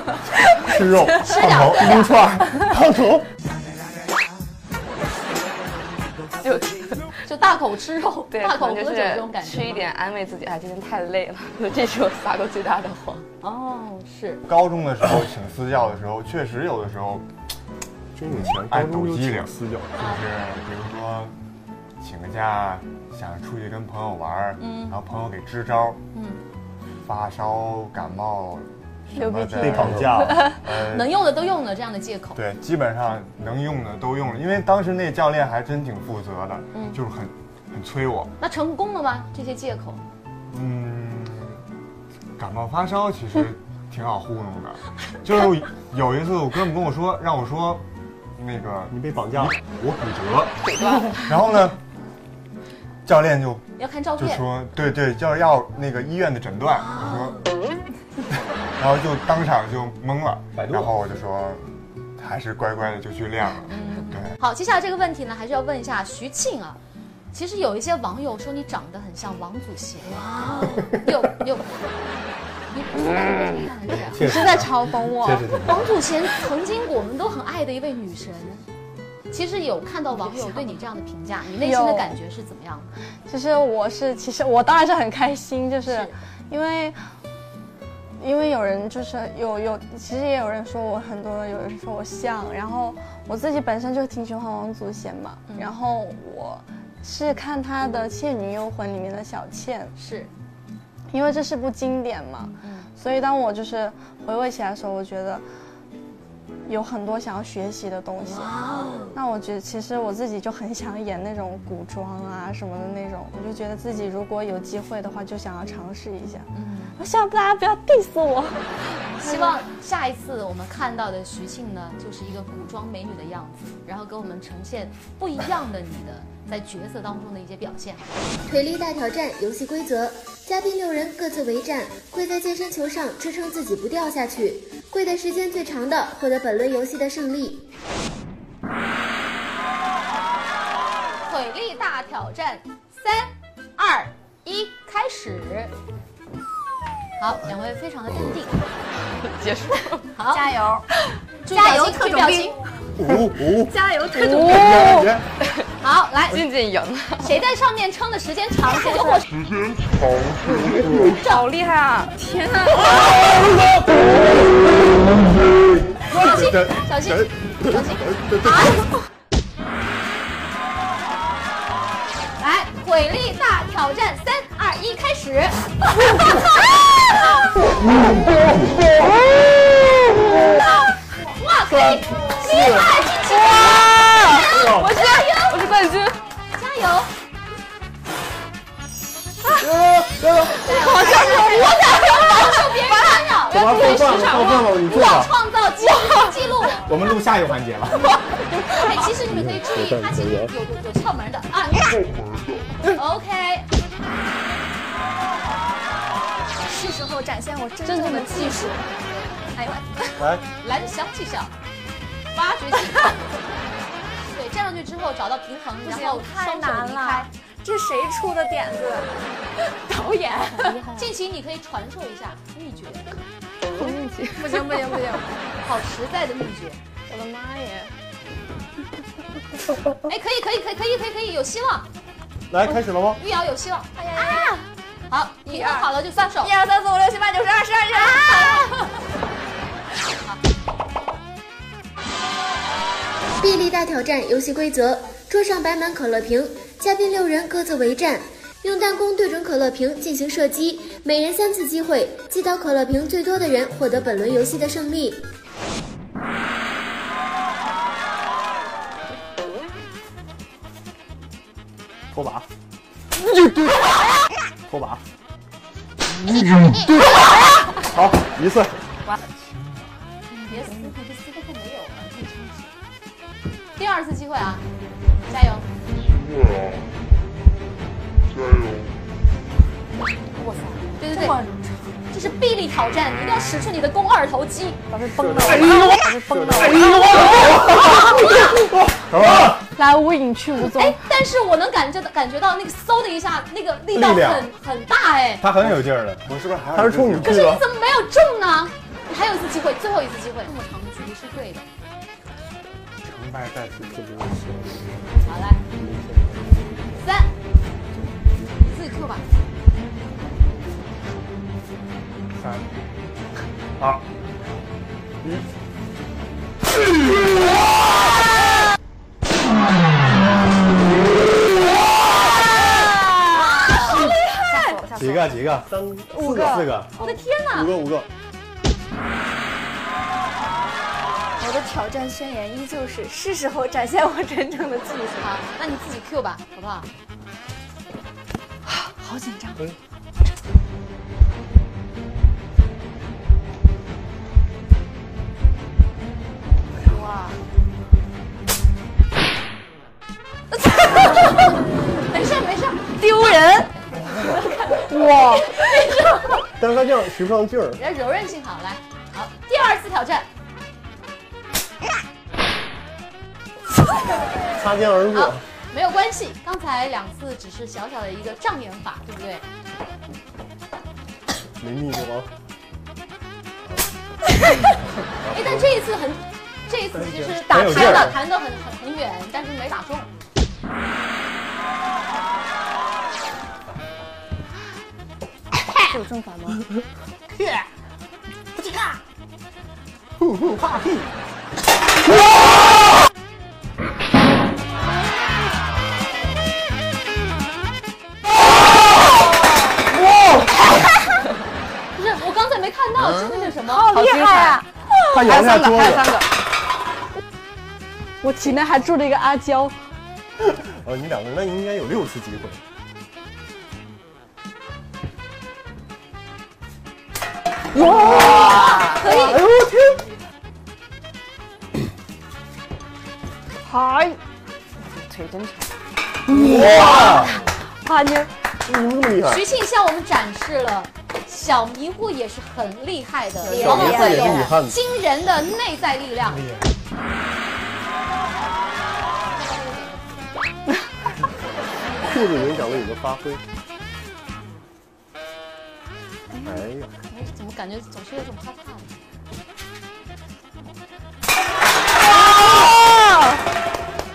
吃肉，吃点儿撸串儿，烫头。就就大口吃肉，对，大可口能喝就酒是这种感觉。吃一。点安慰自己，哎今天太累了， 这是我撒过最大的谎。哦，是。高中的时候请私教的时候，确实有的时候真有钱，高爱中抖就机灵请私教。就是比如说请个假，想出去跟朋友玩儿，然后朋友给支招，嗯发烧、感冒什么的，被绑架，呃 能用的都用了，这样的借口。对，基本上能用的都用了，因为当时那教练还真挺负责的，嗯就是很很催我，那成功了吗？这些借口？嗯，感冒发烧其实挺好糊弄的，就是有一次我哥们跟我说，让我说那个你被绑架了。我骨折，然后呢，教练就要看照就片。说对对，就是要那个医院的诊断，我说，然后就当场就懵了，百度然后我就说，还是乖乖的就去练了，对。好，接下来这个问题呢，还是要问一下徐庆啊。其实有一些网友说你长得很像王祖贤，你有你有，你你看这样确实是在嘲讽我确。实挺王祖贤曾经我们都很爱的一位女神，其实有看到网友对你这样的评价，你内心的有感觉是怎么样的？就是我是，其实我当然是很开心，就是是因为因为有人就是有有，其实也有人说我很多，有人说我像，然后我自己本身就挺喜欢王祖贤嘛，然后我是看他的《倩女幽魂》里面的小倩，是，因为这是部经典嘛，嗯所以当我就是回味起来的时候，我觉得有很多想要学习的东西。那我觉得其实我自己就很想演那种古装啊什么的那种，我就觉得自己如果有机会的话，就想要尝试一下。嗯我希望大家不要 diss 我。希望下一次我们看到的徐庆呢，就是一个古装美女的样子，然后给我们呈现不一样的你的在角色当中的一些表现。腿力大挑战游戏规则：嘉宾六人各自为战，跪在健身球上支撑自己不掉下去，跪的时间最长的获得本轮游戏的胜利。腿力大挑战，三、二、一，开始。好，两位非常的淡定，结束。好，加油！注意加油表情，注意表特种兵情。哦哦，嗯加油，特好，来，渐渐赢了，谁在上面撑的时间长，谁就获胜。好厉害啊！小心，小心，小心。好，来，腿力大挑战，三、二、一，开始。哇，可以，厉害，进去了！我加油！我是冠军，加油！啊！我加油！我加油！防守别人干扰，干嘛放饭了？放饭了，你坐我吧。创造记录记录。我们录下一个环节吧。 哎，其实你们可以注意，它其实有有有窍门的啊。OK，是时候展现我真真正正的的技术，哎呦，来，蓝翔技巧，挖掘技 巧。对，站上去之后找到平衡，不然行后，太双手难离开了。，这谁出的点子？导演，近期你可以传授一下秘诀，不行不行不行，好实在的秘诀。我的妈耶！ 哎，可以可以可以可以可以可以，有希望，来，开始了吗？玉瑶有希望。哎呀好，你弄好了就放手一。二三四五六七八九十二十二十二。臂力大挑战游戏规则：桌上摆满可乐瓶，嘉宾六人各自为战，用弹弓对准可乐瓶进行射击，每人三次机会，击倒可乐瓶最多的人获得本轮游戏的胜利。拖把， 拖把，好，一次，别撕，你嗯这撕破没有了，可以重启。第二次机会啊，加油！对对对，这这是臂力挑战，你一定要使出你的肱二头肌。老师崩了哎我，老师崩了我。哎来无影去无踪。哎，但是我能感觉到感觉到那个嗖的一下，那个力道力量很很大哎。他很有劲儿的，我是不是还有他是冲你可去是的你。怎么没有中呢？你还有一次机会，最后一次机会。这么长的距离是对的。成败在此刻不好来，三，自己 Q 吧。三二几个？几个？三四个。四个。我的天哪五！个五个，我的挑战宣言依旧是：是时候展现我真正的技术。好，啊那你自己 Q 吧，好不好？哎啊好 紧张。哇！没事儿没事儿，丢人！哇，但是他这样使不上劲儿，人家柔韧性好，来，好，第二次挑战，擦肩而过好。，没有关系，刚才两次只是小小的一个障眼法，对不对？没腻过吗？哎，但这一次很，这一次其实是打很有劲开儿了，弹得很很很远，但是没打中。有正反吗？不是，我刚才没看到，真的是什么？好厉害啊！他还摇有下三桌个，还有三子。个，我体内还住着一个阿胶， 哦，你两个人，那应该有六次机会。可以，嗨，腿真长。哇，阿妞，你们这么厉害！徐庆向我们展示了小迷糊也是很厉害的，小迷哎糊也是女汉有子惊人的内在力量。裤子影响了你的发挥。哎呀，哎怎么感觉总是有种害怕呢？啊